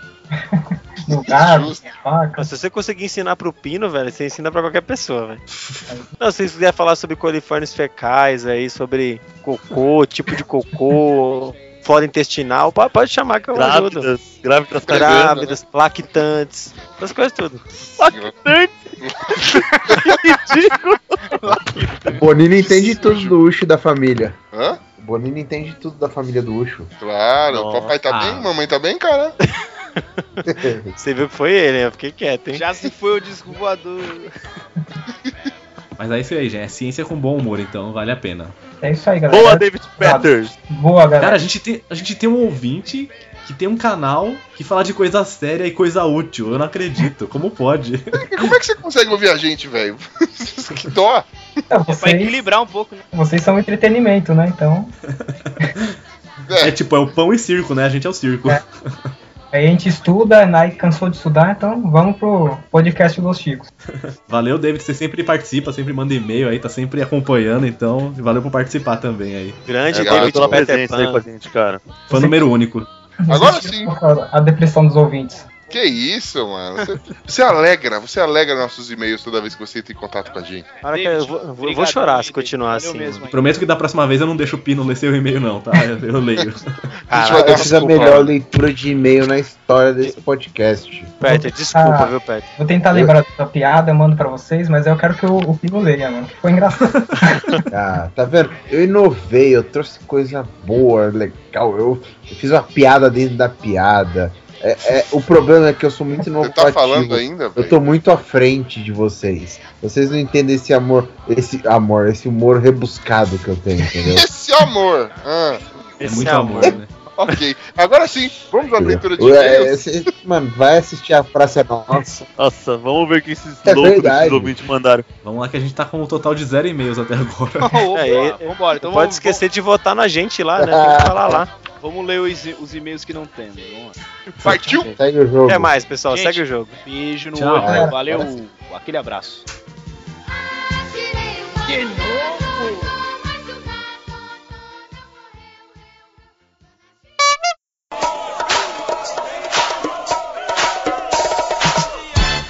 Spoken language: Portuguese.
no gato, sem a faca. Se você conseguir ensinar pro Pino, velho, você ensina pra qualquer pessoa, velho. Não, se vocês quiserem falar sobre coliformes fecais aí, sobre cocô, tipo de cocô, flora intestinal, po- pode chamar que eu ajudo. Grávidas, grávidas cagando. Grávidas, lactantes, essas coisas tudo. O Bonino entende tudo do Ucho e da família. Hã? O Bonino entende tudo da família do Ucho. Claro, Nossa. papai tá Ah. bem, mamãe tá bem, cara. Você viu que foi ele, né? Eu fiquei quieto, hein? Já se foi o disco voador. Mas é isso aí, gente. É ciência com bom humor, então vale a pena. É isso aí, galera. Boa, David Peters. Boa, Cara, a galera. gente, tem, a gente tem um ouvinte que tem um canal que fala de coisa séria e coisa útil. Eu não acredito. Como pode? Como é que você consegue ouvir a gente, velho? que dó. Então, É pra vocês, equilibrar um pouco, né? vocês são entretenimento, né? Então, É tipo, é o pão e circo, né? A gente é o circo. É. aí a gente estuda, né? aí cansou de estudar, então vamos pro podcast dos Chicos. Valeu, David. Você sempre participa, sempre manda e-mail aí, tá sempre acompanhando, então valeu por participar também aí. Grande É, David valeu pela Peter presença aí com a Pan. gente, cara. Fã número único. Agora sim. A depressão dos ouvintes. Que isso, mano. Você, você alegra, você alegra nossos e-mails toda vez que você entra em contato com a gente. Olha que eu vou, eu vou- eu vou Obrigado, chorar David. se continuar Valeu assim. mesmo, hein? Prometo que da próxima vez eu não deixo o Pino ler seu e-mail, não, tá? Eu, eu leio. A gente Caralho, vai dar Eu fiz é a desculpa, melhor mano. leitura de e-mail na história desse podcast. Peter, desculpa, Ah. viu, Peter? Vou tentar lembrar da piada, mando pra vocês, mas eu quero que o, o Pino leia, mano. Que foi engraçado. Ah, tá vendo? Eu inovei, eu trouxe coisa boa, legal. Eu, eu fiz uma piada dentro da piada. É, é, o problema é que eu sou muito Você inovativo. tá falando ainda, Eu velho? tô muito à frente de vocês. Vocês não entendem esse amor, esse amor, esse humor rebuscado que eu tenho, entendeu? Esse amor. Ah, É Esse muito é amor, né? ok. Agora sim, vamos à leitura de Eu- é, e-mails. cê- mano, vai assistir a Praça é Nossa. Nossa, vamos ver o que esses É loucos verdade. desses ouvintes mandaram. Vamos lá que a gente tá com um total de zero e-mails até agora. Opa, É, vambora, então Pode vamos, esquecer de votar na gente lá, né? Tem que falar lá. Vamos, vamos ler os, e- os e-mails que não temos. Vamos lá. Partiu? Segue o jogo. Até mais, pessoal. Gente. Segue o jogo. Beijo no Tchau, olho. galera. Valeu. Aquele abraço.